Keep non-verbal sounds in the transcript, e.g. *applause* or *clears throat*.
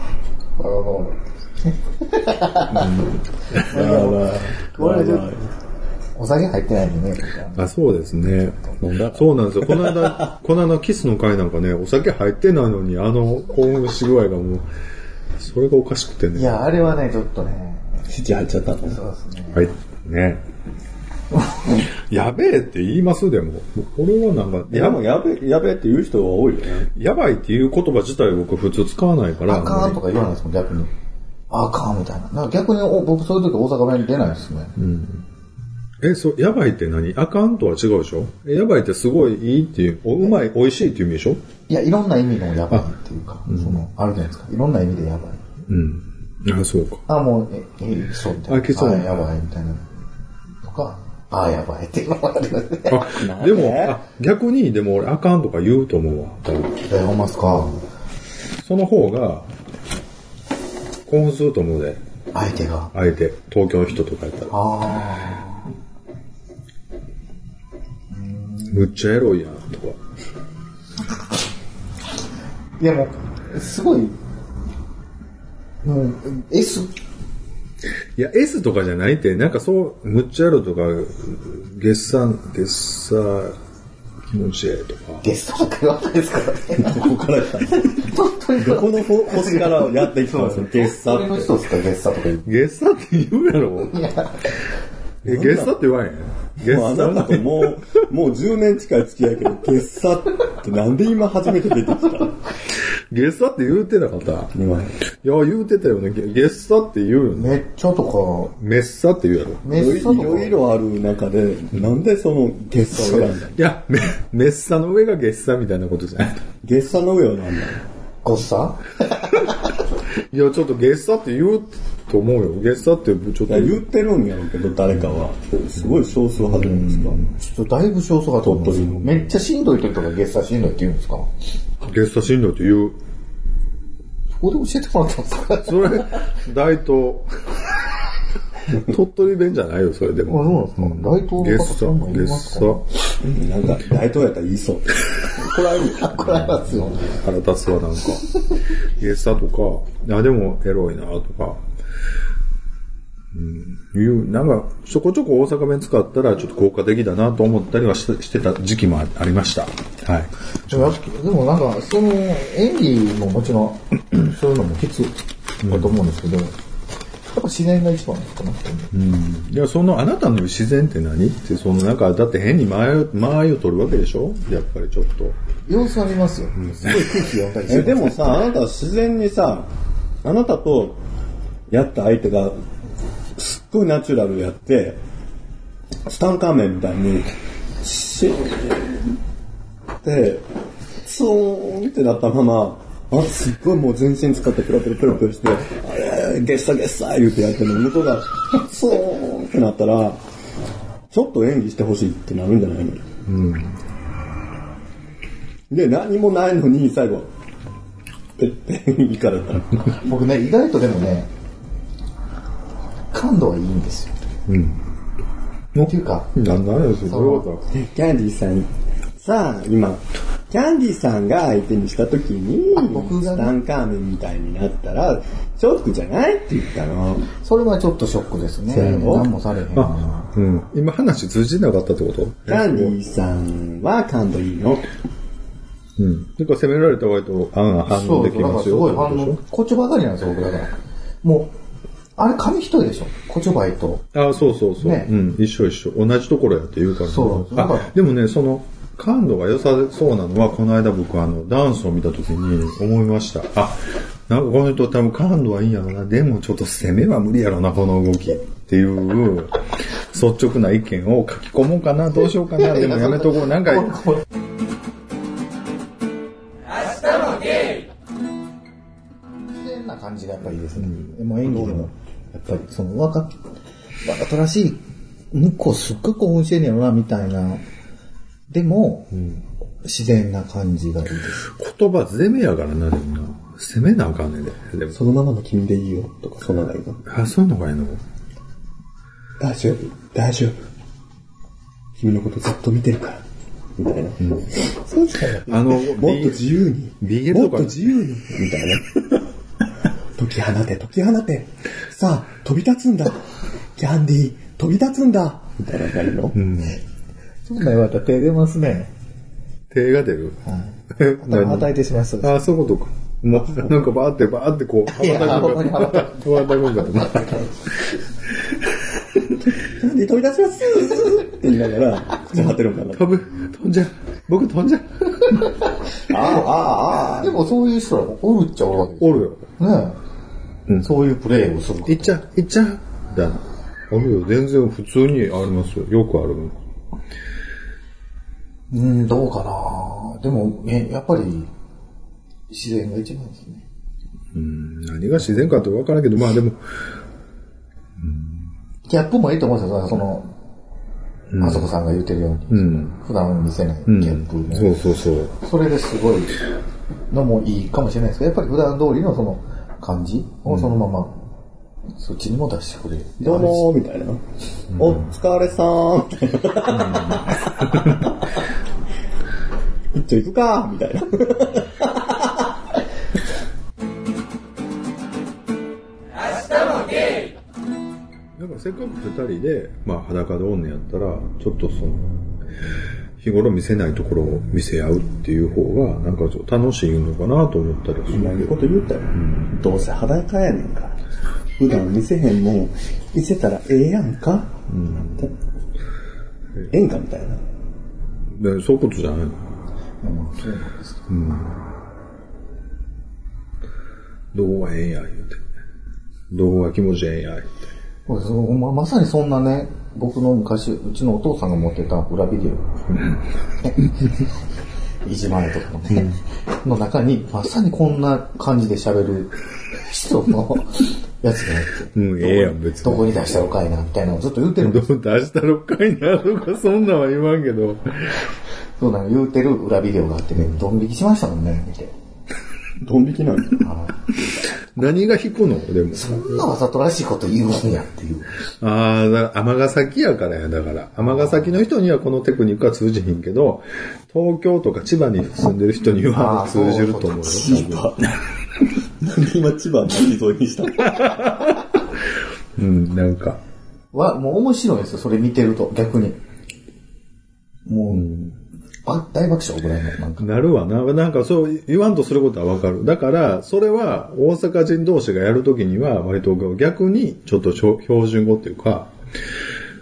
割れてるお酒入ってないんでね。あ、そうですね。飲んだそうなんですよ。この間、この間キスの会なんかね、お酒入ってないのに、あの興奮し具合がもう、それがおかしくていね。や、あれはね、ちょっとね。七入っちゃったのそうですね。はい。ね。やべえって言いますでも。俺はなんか、いや、やもうやべ、やべって言う人が多いよね。やばいっていう言葉自体僕普通使わないから。あかんとか。か言わないですもん、逆に。あかんみたいな。なんか逆にお僕そういう時大阪弁出ないですね。え、そう、やばいって何あかんとは違うでしょえやばいってすごいいいっていう、おうまい、美味しいっていう意味でしょいや、いろんな意味のやばいっていうか、その、あるじゃないですか。いろんな意味でやばい。うん。あ、そうか。あ、もう、え、え、いきそうみたいな。あいけそうやばいみたいな。とか、あ、やばいって今までですね。あ、でも、あ逆に、でも俺あかんとか言うと思うわ。多分え、ほんまっすか。その方が、興奮すると思うで、相手が。相手、東京の人とかやったら。あむっちゃエロいやん、とか。あ。でも、すごい、もう、S、いや、S とかじゃないって、なんかそう、むっちゃエロとか、月産、月産、気持ちええとか。ゲストとか言わないですから *laughs* ね。ここから来た本当に *laughs* どこのほ星からやってきたんですよ、ゲッサ俺の人っですか、ゲストとか言う。月産って言うやろいやえ、月産って言わへん。て。月もうあなた産ともう、もう10年近い付き合いやけど、ゲッサってなんで今初めて出てきた月産って言うてなかった。いや、今言うてたよね。げ月産って言うよね。めっちゃとか、メッサって言うやろ。めっちいゃとか。ろいろある中で、なんでそのゲッサを選んだのいや、メメッサの上が月産みたいなことじゃない。ゲッサの上を選んだのごっさいや、ちょっとゲッサって言うと思うよ。ゲッサってちょっいやと。言ってるんやろうけど、誰かは。すごい少数派じゃないですか。ちょっとだいぶ少数がと思うんですけど鳥取のめっちゃしんどい時とかゲッサしんどいって言うんですかゲスト診療って言う。そこで教えてもらったんですかあ、それ、大東。鳥取弁じゃないよ、それでそうも。なんですか大東のゲ方スそういうのト、いゲますスかト。なんか、大統領やったら言いそう。これは *laughs* これありますよ。腹立つわ、なんか。ゲストとか、あ、でもエロいな、とか。いう、なんか、ちょこちょこ大阪弁使ったら、ちょっと効果的だなと思ったりはししてた時期もあありました。はい。でもでもなんか、その演技ももちろ *clears throat* ん、そういうのも必要だと思うんですけど、やっぱ自然が一番かなって思う。いや、その、あなたの自然って何って、その、なんか、だって変に間合いを間合いを取るわけでしょやっぱりちょっと。様子ありますよ。すごい空気読んだりすえる。 *laughs* でもさ、あなたは自然にさ、あなたとやった相手がすっごいナチュラルやって、ツタンカーメンみたいに、しで、ツーンってなったまま、あ、すっごいもう全身使ってペロペロペロペロして、あれ、ゲッサゲッサ言うてやってるのに、向こうが、ツーンってなったら、ちょっと演技してほしいってなるんじゃないので、何もないのに、最後、ペッペ *laughs* ン行かれたら。僕ね、意外とでもね、感度はいいんですよ。っていうか、なんだあれですよ。そどういうことキャンディーさん、さあ、今、キャンディーさんが相手にした時に、僕がねツタンカーメンみたいになったら、ショックじゃないって言ったの。それはちょっとショックですね。何もされへんな。うん。今話通じなかったってことキャンディーさんは感度いいの。うん。てか責められた割と、あんあん反そ応うでそきう、だかまらすすよ。ごいって反ことでし応ょ、こちょばかりなんですよ、僕だから。もう、あれ紙一重でしょ。こちょばいと。あそうそうそう、ねうん。一緒一緒。同じところやって言うからね、そうなんかあ、でもね、その、感度が良さそうなのは、この間僕あの、ダンスを見た時に思いました。あ、なんかこの人多分感度はいいんやろな。でもちょっと攻めは無理やろな、この動き。っていう、率直な意見を書き込もうかな、どうしようかな、でもやめとこう。なんか、自然な感じがやっぱりいいですね。もう演技でも、やっぱりその若、若とらしい、向こうすっごい興奮してんねやろな、みたいな。でも、自然な感じがいいです。言葉攻めやからな、でもな。攻めなあかんねんで。でも、そのままの君でいいよ、とか、そんなのがいいの。あ、そういうのがいいの大丈夫、大丈夫。君のことずっと見てるから。みたいな。そうですかね。あの、もっもっと自由に。 BL ともっかと自由に。みたいな。 *laughs* 解き放て、解き放て。さあ、飛び立つんだ。キャンディー、飛び立つんだ。みたいな感じの。そんなん言われたら手出ますね。手が出る。頭何叩いてしまいそうです。あ、そういうことか。もう、なんかバーって、バーってこう、いや羽ばたくんか羽ばたと羽ばたくんかと思ったキャンディー飛び立ちますって言いながら、口張ってるんか飛ぶ、飛んじゃう。僕飛んじゃう。な。ああ、ああ、あでもそういう人らもおるっちゃおるわけでおるよ。すねえそういうプレーをする。いっちゃう、いっちゃう。だな。あるよ、全然普通にありますよ。よくあるの。うん、どうかなでも、ね、やっぱり、自然が一番ですね。何が自然かって分からんけど、まあでも、ギャップもいいと思うんですよ、その、あそこさんが言ってるように。うん。普段見せないギうんャップも、そうそうそう。それですごいのもいいかもしれないですけど、やっぱり普段通りのその感じをそのまま、そっちにも出してくれる。どうもー、みたいな。お疲れさーん、みたいな。 *laughs* 一丁行くか、みたいな。だからせっかく二人で、まあ裸でおんねやったら、ちょっとその、日頃見せないところを見せ合うっていう方が、なんかちょっと楽しいのかなと思ったりはする今いけいどこ。と言ったよ。どうせ裸やねんから。普段見せへんもん、見せたらええやんか。ってええんかみたいな。でそういうことじゃないのうんそうなんですかどこがええんや、言うて。どこが気持ちええんや、言うて。そうですままさにそんなね、僕の昔、うちのお父さんが持ってた裏ビデオ。いじまれとかのね、の中に、まさにこんな感じで喋る人のやつがあって。うん、ええやん、別どに。こに出したろかいな、みたいなのをずっと言ってるんどでうす。出したろかいなとか、そんなんは言わんけど。そうなの、言うてる裏ビデオがあってね、ドン引きしましたもんね、見て。ドン引きなんだ。何が引くのでも。そんなわざとらしいこと言うんやっていう。ああ、だ尼崎やからや、だから。尼崎の人にはこのテクニックは通じひんけど、東京とか千葉に住んでる人にはあー通じると思うよ。千葉。なんで今千葉の海沿いにした *laughs* のうん、なんか。は、もう面白いんですよ、それ見てると、逆に。もう、ば大爆笑ぐらいの、なんか。なるわな。なんかそう言わんとすることはわかる。だから、それは大阪人同士がやるときには割と逆にちょっと標準語っていうか、